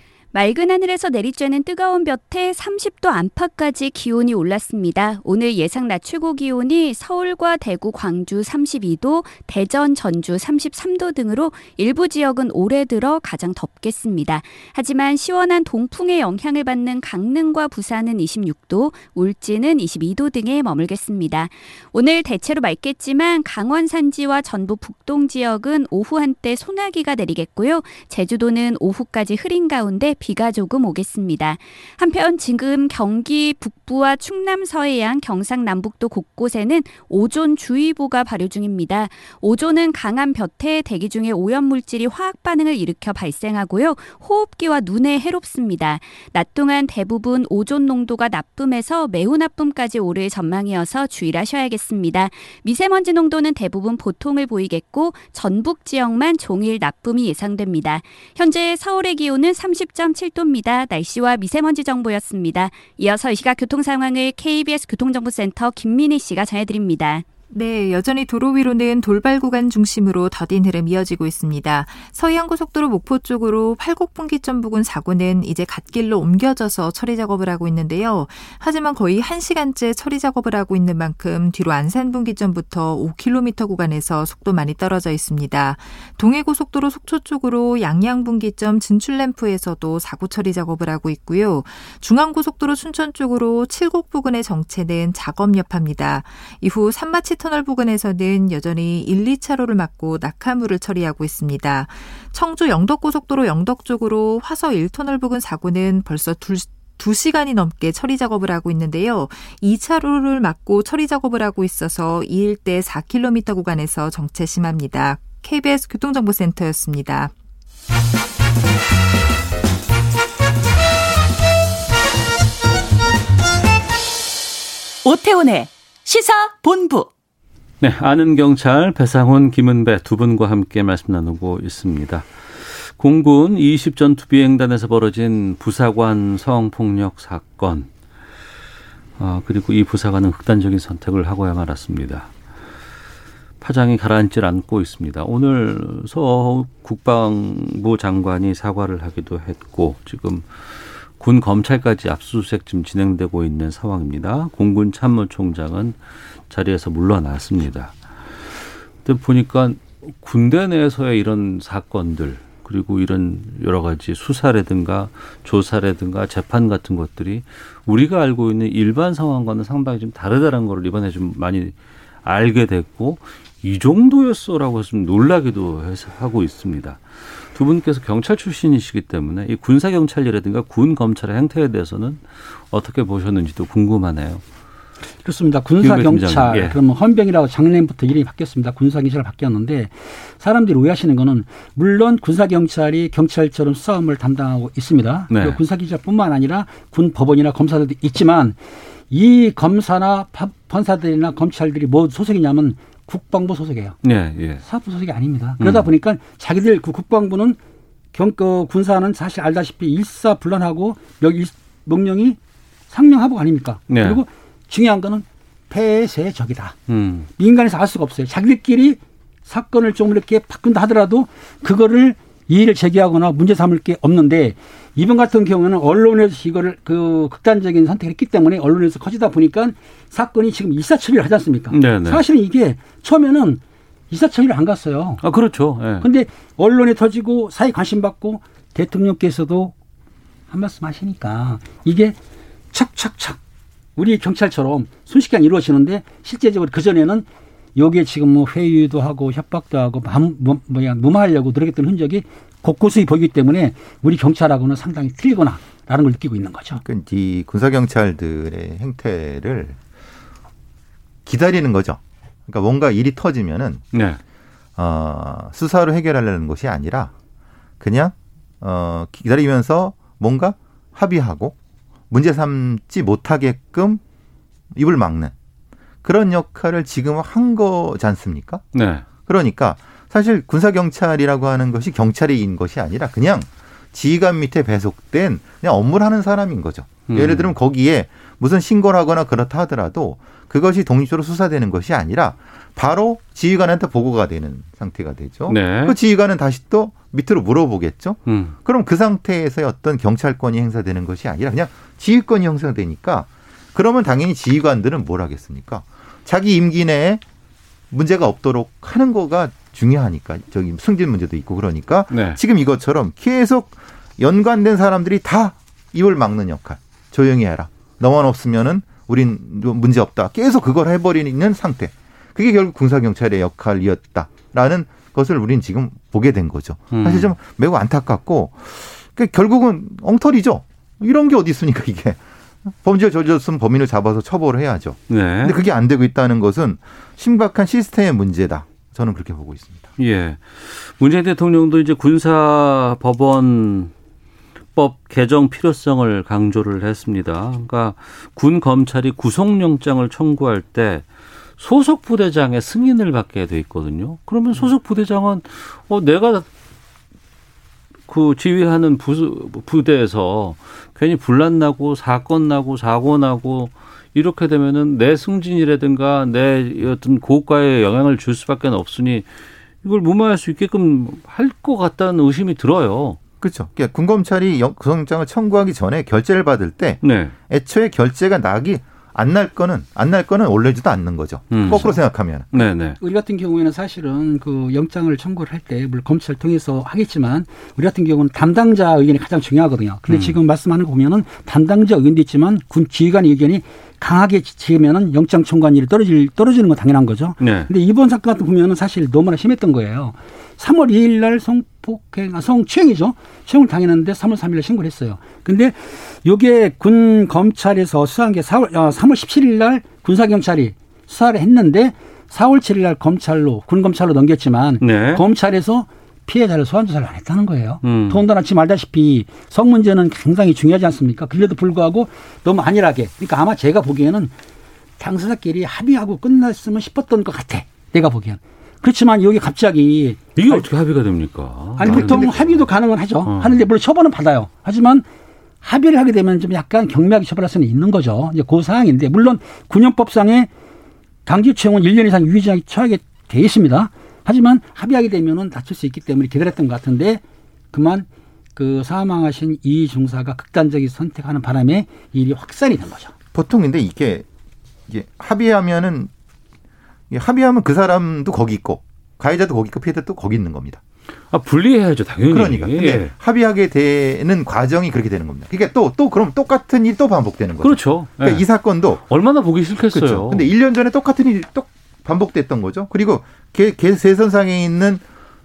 맑은 하늘에서 내리쬐는 뜨거운 볕에 30도 안팎까지 기온이 올랐습니다. 오늘 예상 낮 최고 기온이 서울과 대구, 광주 32도, 대전, 전주 33도 등으로 일부 지역은 올해 들어 가장 덥겠습니다. 하지만 시원한 동풍의 영향을 받는 강릉과 부산은 26도, 울진은 22도 등에 머물겠습니다. 오늘 대체로 맑겠지만 강원 산지와 전북 북동 지역은 오후 한때 소나기가 내리겠고요. 제주도는 오후까지 흐린 가운데 비가 조금 오겠습니다. 한편 지금 경기 북부와 충남 서해안, 경상 남북도 곳곳에는 오존 주의보가 발효 중입니다. 오존은 강한 볕에 대기 중에 오염 물질이 화학 반응을 일으켜 발생하고요. 호흡기와 눈에 해롭습니다. 낮 동안 대부분 오존 농도가 나쁨에서 매우 나쁨까지 오를 전망이어서 주의를 하셔야겠습니다. 미세먼지 농도는 대부분 보통을 보이겠고 전북 지역만 종일 나쁨이 예상됩니다. 현재 서울의 기온은 30. 10.7도입니다. 날씨와 미세먼지 정보였습니다. 이어서 이 시각 교통 상황을 KBS 교통정보센터 김민희 씨가 전해드립니다. 네, 여전히 도로 위로는 돌발 구간 중심으로 더딘 흐름 이어지고 있습니다. 서해안고속도로 목포 쪽으로 팔곡분기점 부근 사고는 이제 갓길로 옮겨져서 처리 작업을 하고 있는데요. 하지만 거의 1시간째 처리 작업을 하고 있는 만큼 뒤로 안산분기점부터 5km 구간에서 속도 많이 떨어져 있습니다. 동해고속도로 속초 쪽으로 양양분기점 진출램프에서도 사고 처리 작업을 하고 있고요. 중앙고속도로 춘천 쪽으로 칠곡 부근의 정체는 작업 여파입니다. 이후 산마치 터널 부근에서는 여전히 1, 2차로를 막고 낙하물을 처리하고 있습니다. 청주 영덕고속도로 영덕 쪽으로 화서 1터널 부근 사고는 벌써 둘 2시간이 넘게 처리 작업을 하고 있는데요. 2차로를 막고 처리 작업을 하고 있어서 이 일대 4km 구간에서 정체 심합니다. KBS 교통정보센터였습니다. 오태훈의 시사 본부 네, 아는 경찰 배상훈, 김은배 두 분과 함께 말씀 나누고 있습니다. 공군 20전투 비행단에서 벌어진 부사관 성폭력 사건. 아, 그리고 이 부사관은 극단적인 선택을 하고야 말았습니다. 파장이 가라앉질 않고 있습니다. 오늘 서 국방부 장관이 사과를 하기도 했고 지금 군 검찰까지 압수수색 지금 진행되고 있는 상황입니다. 공군 참모총장은 자리에서 물러났습니다. 근데 보니까 군대 내에서의 이런 사건들 그리고 이런 여러 가지 수사라든가 조사라든가 재판 같은 것들이 우리가 알고 있는 일반 상황과는 상당히 좀 다르다는 걸 이번에 좀 많이 알게 됐고 이 정도였어라고 좀 놀라기도 해서 하고 있습니다. 두 분께서 경찰 출신이시기 때문에 이 군사 경찰이라든가 군 검찰의 행태에 대해서는 어떻게 보셨는지도 궁금하네요. 그렇습니다. 군사 경찰 예. 그러면 헌병이라고 작년부터 이름이 바뀌었습니다. 군사 경찰 바뀌었는데 사람들이 오해하시는 거는 물론 군사 경찰이 경찰처럼 수사업무를 담당하고 있습니다. 네. 군사 경찰뿐만 아니라 군 법원이나 검사들도 있지만 이 검사나 판사들이나 검찰들이 뭐 소속이냐면 국방부 소속이에요. 네, 예. 사업부 소속이 아닙니다. 그러다 음. 보니까 자기들 그 국방부는 경, 그 군사는 사실 알다시피 일사불란하고 명령이 상명하복 아닙니까? 네. 그리고 중요한 거는 폐쇄적이다. 음. 민간에서 알 수가 없어요. 자기들끼리 사건을 좀 이렇게 바꾼다 하더라도 그거를 이의를 제기하거나 문제 삼을 게 없는데 이번 같은 경우는 언론에서 이거를 그 극단적인 선택을 했기 때문에 언론에서 커지다 보니까 사건이 지금 일사처리를 하지 않습니까? 네네. 사실은 이게 처음에는 일사처리를 안 갔어요. 아 그렇죠. 네. 근데 언론에 터지고 사회 관심 받고 대통령께서도 한 말씀 하시니까 이게 착착착 우리 경찰처럼 순식간에 이루어지는데 실제적으로 그 전에는 여기에 지금 뭐 회유도 하고 협박도 하고 뭐, 뭐야 무마하려고 노력했던 흔적이 곳곳에 보이기 때문에 우리 경찰하고는 상당히 틀리거나 라는 걸 느끼고 있는 거죠. 그러니까 이 군사 경찰들의 행태를 기다리는 거죠. 그러니까 뭔가 일이 터지면은 네. 어, 수사로 해결하려는 것이 아니라 그냥 어, 기다리면서 뭔가 합의하고 문제 삼지 못하게끔 입을 막는 그런 역할을 지금 한 거지 않습니까? 네. 그러니까 사실 군사 경찰이라고 하는 것이 경찰인 것이 아니라 그냥 지휘관 밑에 배속된 그냥 업무를 하는 사람인 거죠. 음. 예를 들면 거기에 무슨 신고를 하거나 그렇다 하더라도 그것이 독립적으로 수사되는 것이 아니라 바로 지휘관한테 보고가 되는 상태가 되죠. 네. 그 지휘관은 다시 또 밑으로 물어보겠죠. 음. 그럼 그 상태에서의 어떤 경찰권이 행사되는 것이 아니라 그냥 지휘권이 형성되니까 그러면 당연히 지휘관들은 뭘 하겠습니까? 자기 임기 내에 문제가 없도록 하는 거가 중요하니까 저기 승진 문제도 있고 그러니까 네. 지금 이것처럼 계속 연관된 사람들이 다 입을 막는 역할 조용히 해라 너만 없으면은 우린 문제 없다 계속 그걸 해버리는 상태 그게 결국 군사 경찰의 역할이었다라는 것을 우리는 지금 보게 된 거죠. 음. 사실 좀 매우 안타깝고 그 결국은 엉터리죠. 이런 게 어디 있습니까 이게. 범죄 저질렀으면 범인을 잡아서 처벌을 해야죠. 네. 근데 그게 안 되고 있다는 것은 심각한 시스템의 문제다. 저는 그렇게 보고 있습니다. 예. 문재인 대통령도 이제 군사 법원 법 개정 필요성을 강조를 했습니다. 그러니까 군 검찰이 구속영장을 청구할 때 소속 부대장의 승인을 받게 돼 있거든요. 그러면 소속 부대장은 어 내가 그 지휘하는 부, 부대에서 괜히 분란 나고 사건 나고 사고 나고 이렇게 되면은 내 승진이라든가 내 어떤 고가에 영향을 줄 수밖에 없으니 이걸 무마할 수 있게끔 할 것 같다는 의심이 들어요. 그렇죠. 그러니까 군검찰이 구속장을 청구하기 전에 결재를 받을 때 네. 애초에 결재가 나기 안 날 거는 안 날 거는 올려지도 않는 거죠. 음. 거꾸로 생각하면. 네네. 우리 같은 경우에는 사실은 그 영장을 청구를 할 때 물론 검찰 통해서 하겠지만 우리 같은 경우는 담당자 의견이 가장 중요하거든요. 근데 음. 지금 말씀하는 거 보면은 담당자 의견도 있지만 군 지휘관 의견이 강하게 지으면은 영장 청구한일이 떨어질 떨어지는 건 당연한 거죠. 네. 근데 이번 사건 같은 보면은 사실 너무나 심했던 거예요. 3월 2일 날 성폭행, 아, 성추행이죠. 추행을 당했는데 3월 3일 날 신고를 했어요. 근데 요게 군 검찰에서 수사한 게 4월, 어, 3월 17일 날 군사 경찰이 수사를 했는데 4월 7일 날 검찰로, 군 검찰로 넘겼지만 네. 검찰에서 피해자를 소환 조사를 안 했다는 거예요. 음. 더군다나 지금 알다시피 성 문제는 굉장히 중요하지 않습니까? 그래도 불구하고 너무 안일하게. 그러니까 아마 제가 보기에는 당사자끼리 합의하고 끝났으면 싶었던 것 같아. 내가 보기엔. 그렇지만 여기 갑자기 이게 어떻게 합의가 됩니까? 아니 보통 아, 합의도 가능은 하죠. 어. 하는데 물론 처벌은 받아요. 하지만 합의를 하게 되면 좀 약간 경미하게 처벌할 수는 있는 거죠. 이제 그 사항인데 물론 군형법상에 강제추행은 1년 이상 유기징역에 처하게 돼 있습니다. 하지만 합의하게 되면은 다칠 수 있기 때문에 기다렸던 것 같은데 그만 그 사망하신 이 중사가 극단적인 선택하는 바람에 일이 확산이 된 거죠. 보통 근데 이게 이게 합의하면은 합의하면 그 사람도 거기 있고 가해자도 거기 있고 피해자도 거기 있는 겁니다. 아 분리해야죠 당연히. 그러니까 근데 예. 합의하게 되는 과정이 그렇게 되는 겁니다. 그러니까 또또 그럼 똑같은 일이 또 반복되는 거죠. 그렇죠. 그러니까 예. 이 사건도 얼마나 보기 싫겠어요. 그렇죠. 근데 1년 전에 똑같은 일이 또 반복됐던 거죠. 그리고 개, 개 세선상에 있는